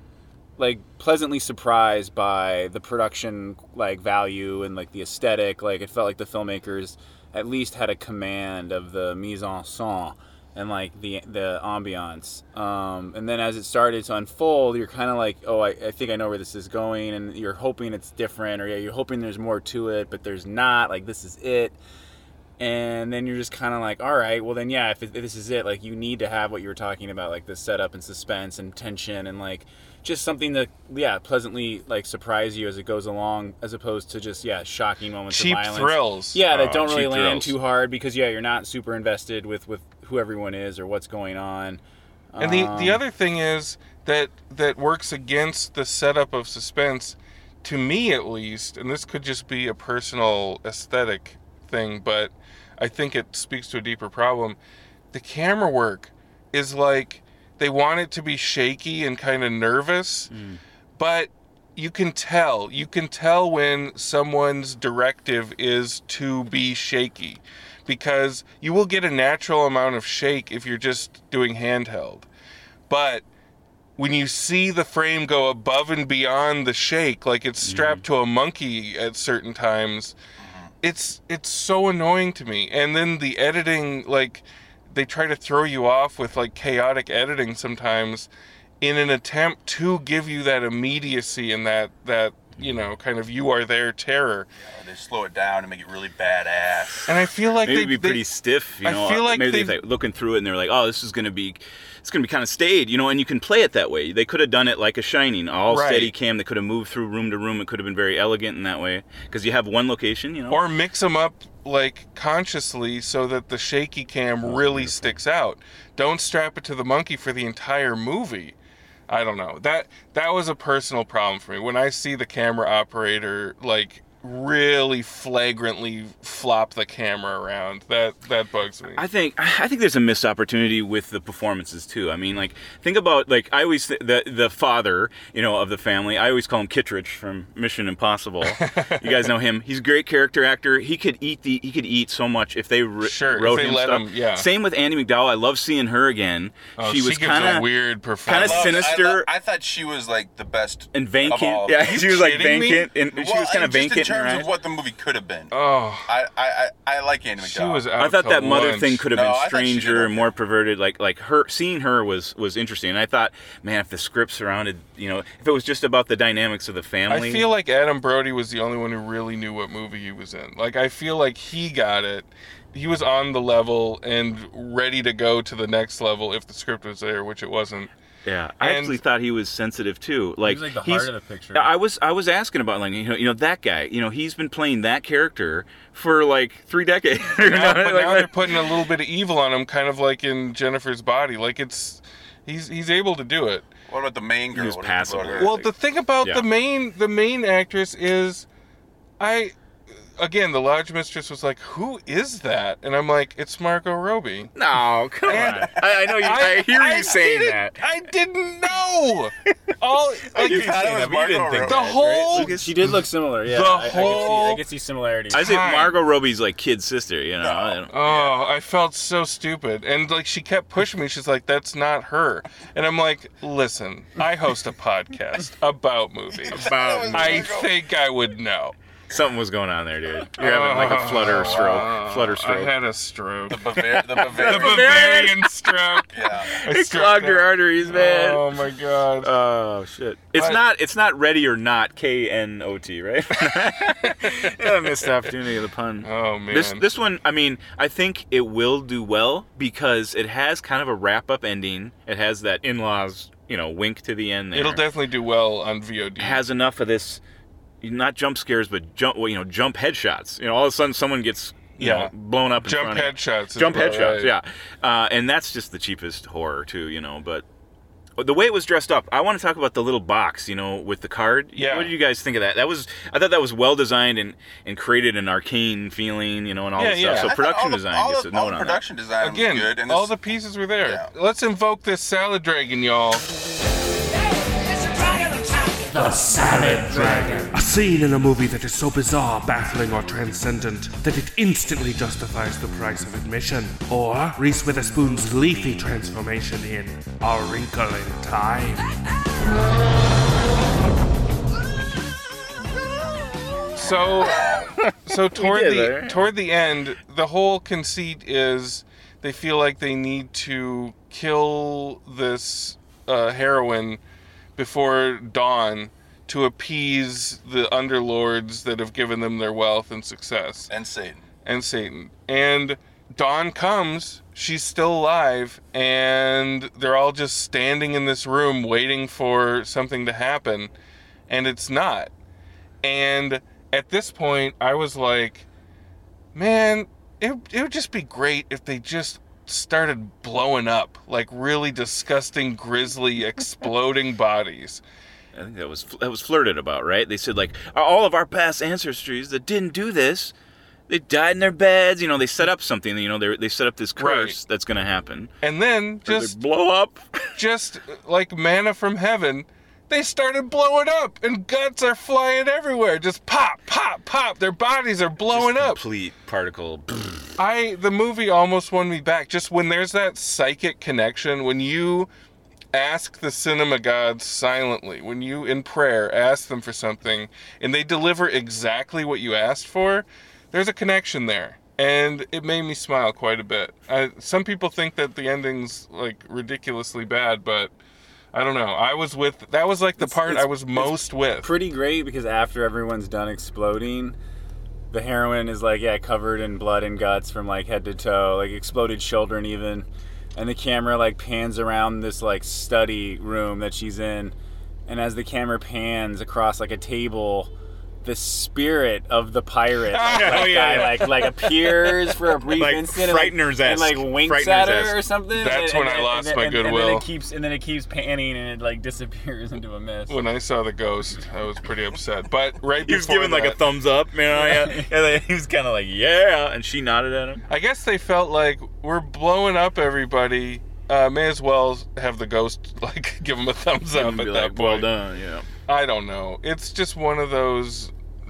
like pleasantly surprised by the production like value and like the aesthetic. Like it felt like the filmmakers at least had a command of the mise en scène and like the the ambiance. Um, and then as it started to unfold, you're kind of like, oh, I, I think I know where this is going, and you're hoping it's different, or yeah, you're hoping there's more to it, but there's not. Like this is it and then you're just kind of like all right well then yeah if, it, if this is it like you need to have what you were talking about like the setup and suspense and tension and like just something that yeah pleasantly like surprise you as it goes along as opposed to just yeah shocking moments Cheap of violence thrills. yeah that Oh, don't really cheap land thrills. too hard because yeah you're not super invested with with who everyone is or what's going on Um, And the the other thing is that that works against the setup of suspense, to me at least, and this could just be a personal aesthetic thing, but I think it speaks to a deeper problem. The camera work is like they want it to be shaky and kind of nervous, but you can tell you can tell when someone's directive is to be shaky because you will get a natural amount of shake if you're just doing handheld but when you see the frame go above and beyond the shake like it's Mm-hmm. strapped to a monkey at certain times Uh-huh. it's it's so annoying to me and then the editing like they try to throw you off with like chaotic editing sometimes in an attempt to give you that immediacy and that that you know kind of you are there terror Or they slow it down and make it really badass. and i feel like Maybe they, it'd be they- pretty stiff, you I know. feel like maybe they- they're looking through it and they're like, "Oh, this is gonna be, it's gonna be kind of stayed," you know. And you can play it that way. They could have done it like a Shining, all Right. steady cam. They could have moved through room to room. It could have been very elegant in that way because you have one location, you know. or mix them up like consciously so that the shaky cam Oh, really sticks out don't strap it to the monkey for the entire movie i don't know that that was a personal problem for me when i see the camera operator like really flagrantly flop the camera around that that bugs me I think I think there's a missed opportunity with the performances too. I mean, like think about like I always th- the the father you know of the family. I always call him Kittredge from Mission Impossible. you guys know him. He's a great character actor. He could eat the he could eat so much if they r- Sure, if wrote they him let stuff. him, yeah. Same with Andy McDowell. I love seeing her again. Oh, she was gives a kind of weird kinda performance Love- I sinister- lo- I, thought she was like the best and of all. vacant. Yeah, she was like kidding me? vacant, and she Well, was kind of just in vacant. in her terms of eyes. what the movie could have been. oh I, I, I I like Andy McDowell. she was out I thought to that mother lunch. thing could have No, I been thought she did stranger and okay. more perverted. Like like her seeing her was was interesting. And I thought, man, if the script surrounded, you know, if it was just about the dynamics of the family, I feel like Adam Brody was the only one who really knew what movie he was in. Like I feel like he got it. He was on the level and ready to go to the next level if the script was there, which it wasn't. yeah, I and- actually thought he was sensitive too. Like, was, like, the he's- heart of the picture. I was I was asking about like you know you know that guy. You know, he's been playing that character for like three decades. You know, Now, but like- now they're putting a little bit of evil on him, kind of like in Jennifer's body. Like it's, he's he's able to do it. What about the main girl? was What about passable. her? Well, the thing about Yeah. the main the main actress is, I, again, the lodge mistress was like, "Who is that?" And I'm like, "It's Margot Robbie." no, come on. I, I know you. I, hear you I saying didn't- that. I didn't know. All like, you thought it was Margot Robbie, the right? whole she did look similar yeah The I, I could see- I whole- could see, similarities I say time. Margot Robbie's like kid sister. You know, I don't- Oh, I felt so stupid. And like she kept pushing me. She's like, "That's not her." And I'm like, "Listen, I host a podcast about movies. About- I think I would know." Ah, Something was going on there, dude. You're having like a flutter stroke. Flutter I stroke. had a stroke. the Bavarian. The The Bavarian. Bavarian stroke. yeah. I It struck clogged your out. arteries, man. Oh my god. oh shit! It's I- not. It's not ready or not. K N O T. Right? yeah, I missed the opportunity of the pun. Oh, man. This this one. I mean, I think it will do well because it has kind of a wrap up ending. It has that in laws, you know, wink to the end. There. It'll definitely do well on VOD. has enough of this, not jump scares, but jump, well, you know, jump headshots. You know, all of a sudden someone gets you Yeah. know, blown up in Jump front of you. headshots. is jump about right. headshots yeah uh, and that's just the cheapest horror too you know but the way it was dressed up i want to talk about the little box you know with the card Yeah. what did you guys think of that that was i thought that was well designed and and created an arcane feeling you know and all Yeah, that yeah. stuff so I thought all production the- design all gets the- a all note the on that production design Again, was good, and all this- the pieces were there. Yeah. Let's invoke this salad dragon, y'all. The Salad Dragon. A scene in a movie that is so bizarre, baffling, or transcendent that it instantly justifies the price of admission. Or Reese Witherspoon's leafy transformation in A Wrinkle in Time. So, so toward did the there. toward the end, the whole conceit is they feel like they need to kill this uh, heroine before dawn to appease the underlords that have given them their wealth and success and Satan. and Satan. And dawn comes, she's still alive, and they're all just standing in this room waiting for something to happen, and it's not. And at this point, I was like, man, it, it would just be great if they just started blowing up like really disgusting, grisly, exploding bodies. i think that was that was flirted about right they said like all of our past ancestries that didn't do this they died in their beds you know they set up something you know they they set up this curse that's going to happen And then Or they just blow up just like manna from heaven, they started blowing up and guts are flying everywhere. Just pop, pop, pop. Their bodies are blowing Just up. complete particle I the movie almost won me back. Just when there's that psychic connection, when you ask the cinema gods silently, when you in prayer ask them for something and they deliver exactly what you asked for, there's a connection there. And it made me smile quite a bit. I, some people think that the ending's like ridiculously bad, but I don't know. I was with that was like the part it's- I was most with. pretty great because after everyone's done exploding, the heroine is like, yeah, covered in blood and guts from like head to toe, like exploded children even. And the camera like pans around this like study room that she's in. And as the camera pans across like a table, the spirit of the pirate like, Oh, like, yeah, guy, yeah. like like appears for a brief Like instant and, like, Frighteners-esque. and like winks at Frighteners-esque. her or something. That's and, when I and- lost and- my and- And then goodwill. it keeps and then it keeps panning and it like disappears into a mist. when I saw the ghost, I was pretty upset. But right he was before giving like a that- thumbs up, you know, yeah. and then he was kind of like, yeah, and she nodded at him. I guess they felt like we're blowing up everybody. Uh, may as well have the ghost like give him a thumbs up And at be that like, point. well done, yeah. I don't know. It's just one of those